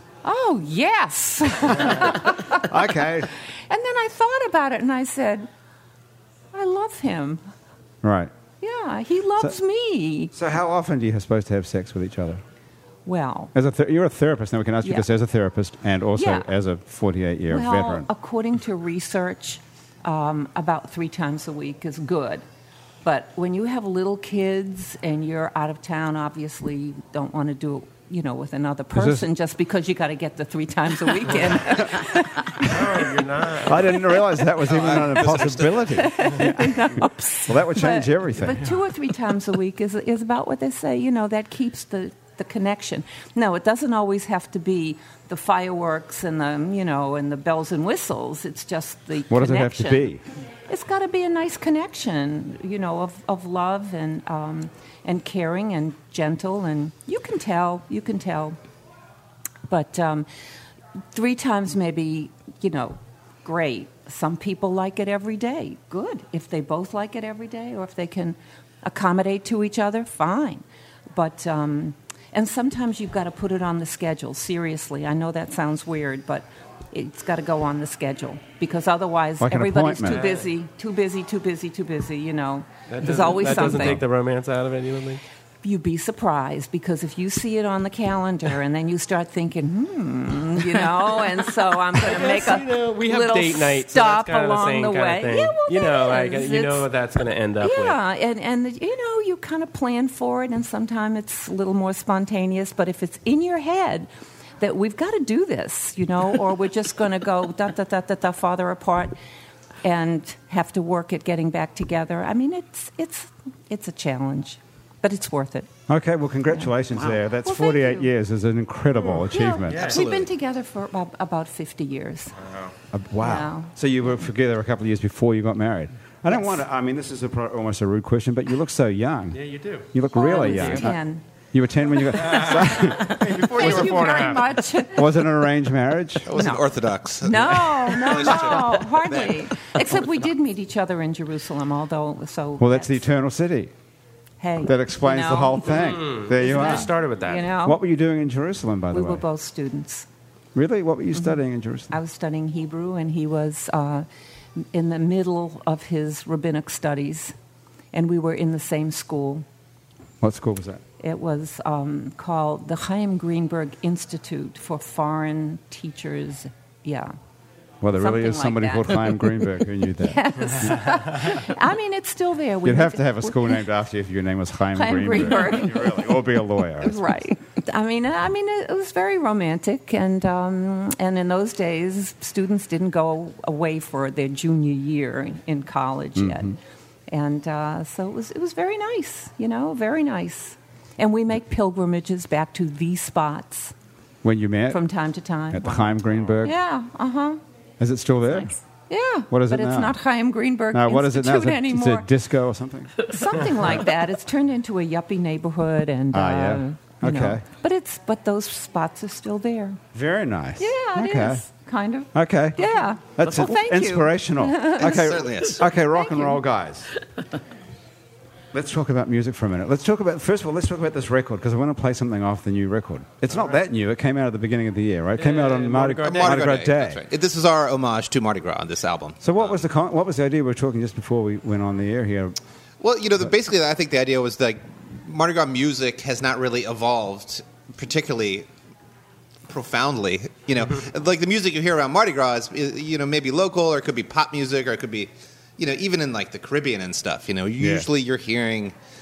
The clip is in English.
Oh yes. Okay. And then I thought about it and I said, I love him. Right. Yeah, he loves me. So, how often do you supposed to have sex with each other? Well, As a ther- you're a therapist, now we can ask you Yeah. this as a therapist and also Yeah. as a 48 year well, veteran. according to research, um, about three times a week is good. But when you have little kids and you're out of town, obviously you don't want to do it, you know, with another this- person just because you got to get the three times a week in. No, you're not. I didn't realize that was even an impossibility. well, that would change but, everything. But two or three times a week is is about what they say. You know, that keeps the the connection. No, it doesn't always have to be the fireworks and the you know and the bells and whistles. It's just the What does it have to connection. be? It's got to be a nice connection, you know, of, of love and um, and caring and gentle, and you can tell, you can tell. But um, three times maybe, you know, great. Some people like it every day. Good. If they both like it every day or if they can accommodate to each other, fine. But, um, and sometimes you've got to put it on the schedule, seriously. I know that sounds weird, but it's got to go on the schedule because otherwise Like an everybody's too appointment. busy, too busy, too busy, too busy, you know. That There's doesn't- always that something doesn't take the romance out of it. You don't think? you'd be surprised because if you see it on the calendar and then you start thinking, hmm, you know, and so I'm going to make Yes, a you know, we have little date night. so that's stop kind of the along same the kind way. of thing. Yeah, well, you that know, is. like you know It's- what that's going to end up with. yeah, and and you know you kind of plan for it, and sometimes it's a little more spontaneous. But if it's in your head that we've got to do this, you know, or we're just going to go da da da da da farther apart and have to work at getting back together. I mean, it's it's it's a challenge, but it's worth it. Okay, well, congratulations there. That's Well, thank 48 you. years is an incredible achievement. Yeah, Absolutely. We've been together for ab- about 50 years. Uh, wow. Wow. So you were together a couple of years before you got married. I don't want to, I mean, this is a pro- almost a rude question, but you look so young. you do. You look Oh, I really was young. Uh, 10. you were 10 when you got. Before Thank you very much. so, was it an arranged marriage? It wasn't No. orthodox. No, no, no, hardly. Except we did meet each other in Jerusalem, although it was so. Well, that's the eternal city. hey, That explains you the know, whole thing. There you I are. just started with that. You know, What were you doing in Jerusalem, by the we way? were both students. Really? What were you studying in Jerusalem? I was studying Hebrew, and he was uh, in the middle of his rabbinic studies, and we were in the same school. What school was that? It was um, called the Chaim Greenberg Institute for Foreign Teachers. Yeah. Well, there really Something is like somebody that. called Chaim Greenberg who knew that. I mean, it's still there. We You'd have to have a school named after you if your name was Chaim, Chaim Greenberg. Greenberg. You really, or be a lawyer. Right. I mean, I mean, it was very romantic, and um, and in those days, students didn't go away for their junior year in college yet, Mm-hmm. and uh, so it was it was very nice, you know, very nice. And we make pilgrimages back to these spots When you met from time to time. at the Chaim Greenberg, yeah, uh huh, is it still there? yeah. What is it but it's now? not Chaim Greenberg No, what is it Institute now? Is it, is anymore. it disco or something? something like that. It's turned into a yuppie neighborhood, and Ah, yeah. uh, you know. Okay. But it's but those spots are still there. Very nice. Yeah, it is okay. kind of. Okay. Yeah. Uh, That's well, in- thank inspirational. okay. certainly is. Okay, rock and roll guys. Let's talk about music for a minute. Let's talk about first of all. Let's talk about this record because I want to play something off the new record. It's not that new. It came out at the beginning of the year, right? It came out on Yeah, Mardi, Mardi Gras Day. Gras Mardi Day. Gras Day. That's right. This is our homage to Mardi Gras on this album. So what was the con- what was the idea we were talking just before we went on the air here? Well, you know, the, basically, I think the idea was like Mardi Gras music has not really evolved particularly profoundly. Mm-hmm. You know, like the music you hear around Mardi Gras is, is, you know, maybe local or it could be pop music or it could be you know, even in like the Caribbean and stuff, you know, Yeah. usually you're hearing,